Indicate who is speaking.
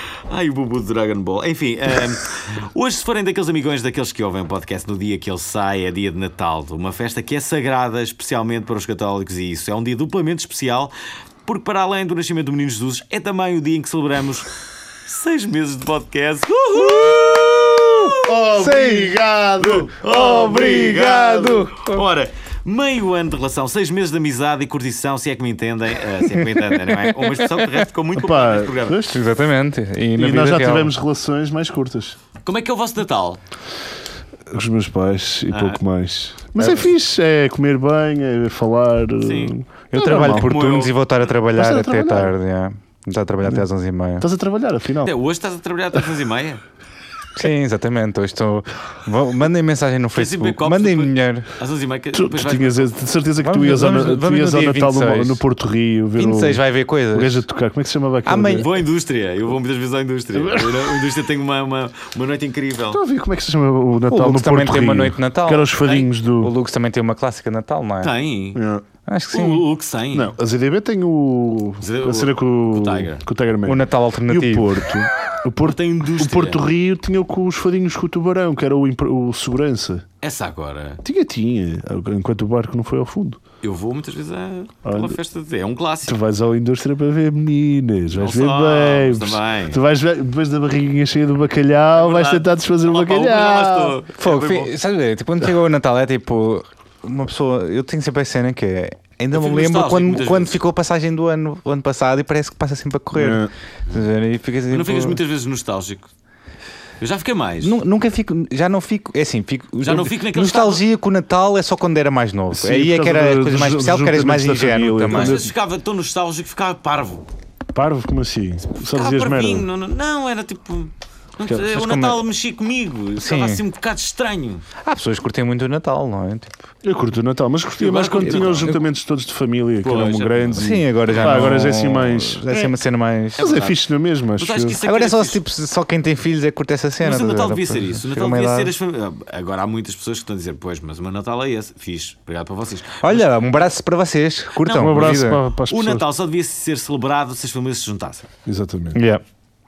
Speaker 1: Ai, o Bubu do Dragon Ball. Enfim, ahm, hoje, se forem daqueles amigões daqueles que ouvem o podcast no dia que ele sai, é dia de Natal, de uma festa que é sagrada especialmente para os católicos, e isso é um dia duplamente especial, porque para além do nascimento do Menino Jesus, é também o dia em que celebramos seis meses de podcast.
Speaker 2: Uh!
Speaker 1: Uhul!
Speaker 3: Obrigado,
Speaker 2: obrigado.
Speaker 1: Ora, meio ano de relação, seis meses de amizade e curtição, se é que me entendem, ah, se é que me entendem, não é? Uma expressão que de resto ficou muito popular
Speaker 3: Pá,
Speaker 1: neste programa.
Speaker 3: pois,
Speaker 2: Exatamente. E, na
Speaker 3: e
Speaker 2: vida
Speaker 3: nós já
Speaker 2: real.
Speaker 3: tivemos relações mais curtas.
Speaker 1: Como é que é o vosso Natal?
Speaker 3: Com os meus pais
Speaker 2: Ah.
Speaker 3: e pouco mais. Mas é, fixe, é comer bem, é falar.
Speaker 1: Sim.
Speaker 3: eh,
Speaker 2: Eu
Speaker 3: é
Speaker 2: trabalho
Speaker 3: normal.
Speaker 2: por
Speaker 1: Como
Speaker 2: turnos
Speaker 1: eu.
Speaker 2: e vou estar a trabalhar
Speaker 3: Estás a
Speaker 2: até
Speaker 3: trabalhar. Então,
Speaker 2: tarde. já. Estou a trabalhar até às 11h30.
Speaker 3: Estás a trabalhar, afinal.
Speaker 1: Até hoje estás a trabalhar até às 11h30?
Speaker 2: Sim, exatamente. Hoje estou. Vou- Mandem mensagem no
Speaker 1: Tens de beber
Speaker 2: Facebook.
Speaker 1: copos
Speaker 2: Mandem
Speaker 1: depois. Ah,
Speaker 2: dinheiro.
Speaker 1: Às 11h30
Speaker 3: Tu,
Speaker 1: depois
Speaker 3: tu
Speaker 1: vais...
Speaker 3: tinhas de certeza que tu
Speaker 2: Vamos-
Speaker 3: ias ao,
Speaker 2: vamos-
Speaker 3: na- tu
Speaker 2: vamos
Speaker 3: ias
Speaker 2: no
Speaker 3: ao
Speaker 2: dia
Speaker 3: Natal no,
Speaker 2: 26.
Speaker 3: no Porto Rio ver
Speaker 2: 26
Speaker 3: o,
Speaker 2: vai ver
Speaker 3: o gajo a
Speaker 2: coisas.
Speaker 3: tocar. Como é que se chamava aquele
Speaker 2: Amanhã-
Speaker 3: gajo?
Speaker 1: Ah, Vou à indústria, eu vou muitas vezes à indústria. Eu não- A indústria tem uma, uma, uma noite incrível.
Speaker 3: Estou a ver como é que se chama o Natal
Speaker 2: O
Speaker 3: no
Speaker 2: Lux também
Speaker 3: Porto
Speaker 2: tem uma
Speaker 3: Rio.
Speaker 2: noite de Natal.
Speaker 3: Que eram os fadinhos
Speaker 2: O
Speaker 3: do...
Speaker 2: Lux também tem uma clássica de Natal, não é?
Speaker 1: Tem.
Speaker 3: É.
Speaker 2: Acho que
Speaker 1: O,
Speaker 2: sim.
Speaker 1: o que tem.
Speaker 3: Não, a ZDB tem o...
Speaker 1: Z-
Speaker 3: A cena com
Speaker 1: o
Speaker 3: o...
Speaker 1: Tiger.
Speaker 3: Com o Tiger Man.
Speaker 2: O
Speaker 3: E
Speaker 2: Natal
Speaker 3: o
Speaker 2: alternativo.
Speaker 3: Porto? O Porto
Speaker 1: Tem é. indústria.
Speaker 3: O Porto Rio tinha com os fadinhos com o tubarão, que era o, impre- o segurança.
Speaker 1: Essa agora.
Speaker 3: Tinha, tinha, enquanto o barco não foi ao fundo.
Speaker 1: Eu vou muitas vezes à
Speaker 3: Olha.
Speaker 1: pela festa de. É um
Speaker 3: Tu
Speaker 1: clássico.
Speaker 3: vais à indústria para ver meninas, vais
Speaker 1: Não
Speaker 3: ver
Speaker 1: só,
Speaker 3: babes.
Speaker 1: mas também. É
Speaker 3: Tu vais ver, depois da barriguinha cheia do bacalhau, vais
Speaker 1: verdade.
Speaker 3: tentar desfazer o
Speaker 1: Opa, uma já lá
Speaker 3: bacalhau.
Speaker 1: estou.
Speaker 2: Fogo,
Speaker 1: É bem bom.
Speaker 2: fi- sabe, é, tipo, quando chegou o Natal é tipo uma pessoa. Eu tenho sempre a cena que é. Ainda
Speaker 1: Eu
Speaker 2: me
Speaker 1: fico
Speaker 2: lembro
Speaker 1: nostálgico
Speaker 2: quando,
Speaker 1: muitas
Speaker 2: quando
Speaker 1: vezes.
Speaker 2: ficou a passagem do ano, o ano passado e parece que passa sempre a
Speaker 3: É.
Speaker 2: correr. Estás a ver? E fica assim,
Speaker 1: Não
Speaker 2: tipo,
Speaker 1: ficas muitas vezes nostálgico. Eu já fiquei mais.
Speaker 2: nu- Nunca fico, já não fico, é assim, fico,
Speaker 1: Já não fico naquele
Speaker 2: nostalgia com o Natal é só quando era mais novo.
Speaker 3: Sim,
Speaker 2: Aí é
Speaker 3: por
Speaker 2: que
Speaker 3: causa
Speaker 2: era
Speaker 3: do-
Speaker 2: a coisa mais
Speaker 3: do
Speaker 2: especial, porque eras mais
Speaker 3: juntamento da
Speaker 2: ingênuo
Speaker 3: família,
Speaker 2: também.
Speaker 1: Às
Speaker 3: quando-
Speaker 1: vezes ficava tão nostálgico que ficava parvo.
Speaker 3: Parvo, como assim? Só
Speaker 1: Ficava
Speaker 3: dizias
Speaker 1: parvinho.
Speaker 3: merda.
Speaker 1: Não, não, não, era tipo. não te-
Speaker 2: Mas
Speaker 1: o
Speaker 2: como
Speaker 1: Natal
Speaker 2: é-
Speaker 1: mexia comigo. Estava
Speaker 2: Sim.
Speaker 1: assim um bocado estranho.
Speaker 2: Há pessoas que curtem muito o Natal, não é? Tipo,
Speaker 3: Eu curto o Natal, mas curtia
Speaker 1: Eu
Speaker 3: mais
Speaker 1: agora
Speaker 3: quando
Speaker 1: curto o
Speaker 3: tinha os
Speaker 1: Natal.
Speaker 3: juntamentos todos de família, que
Speaker 1: Pois,
Speaker 3: eram
Speaker 1: é
Speaker 3: grandes. e-
Speaker 2: sim, agora já
Speaker 3: Pá,
Speaker 2: não.
Speaker 3: agora já é assim mais-
Speaker 2: Já é assim uma cena mais.
Speaker 3: Mas é fixe, não é mesmo? Acho
Speaker 1: Tu achas
Speaker 3: eu.
Speaker 1: que isso é que
Speaker 2: Agora é
Speaker 1: era
Speaker 2: só,
Speaker 1: fixe?
Speaker 2: tipo, só quem tem filhos é que curte essa cena.
Speaker 1: Mas o
Speaker 2: estás a
Speaker 1: Natal
Speaker 2: ver?
Speaker 1: devia ser isso. O
Speaker 2: Chega
Speaker 1: Natal
Speaker 2: uma
Speaker 1: devia
Speaker 2: idade-
Speaker 1: ser as famílias. Agora há muitas pessoas que estão a dizer, pois, mas o meu Natal é esse. Fiz. Obrigado para vocês.
Speaker 2: Olha, um abraço para vocês. Curtam.
Speaker 1: Não,
Speaker 3: Um
Speaker 2: a
Speaker 3: abraço
Speaker 2: Então, vida.
Speaker 3: para, para as
Speaker 1: O
Speaker 3: pessoas.
Speaker 1: Natal só devia ser celebrado se as famílias se juntassem.
Speaker 3: Exatamente.
Speaker 2: Yeah.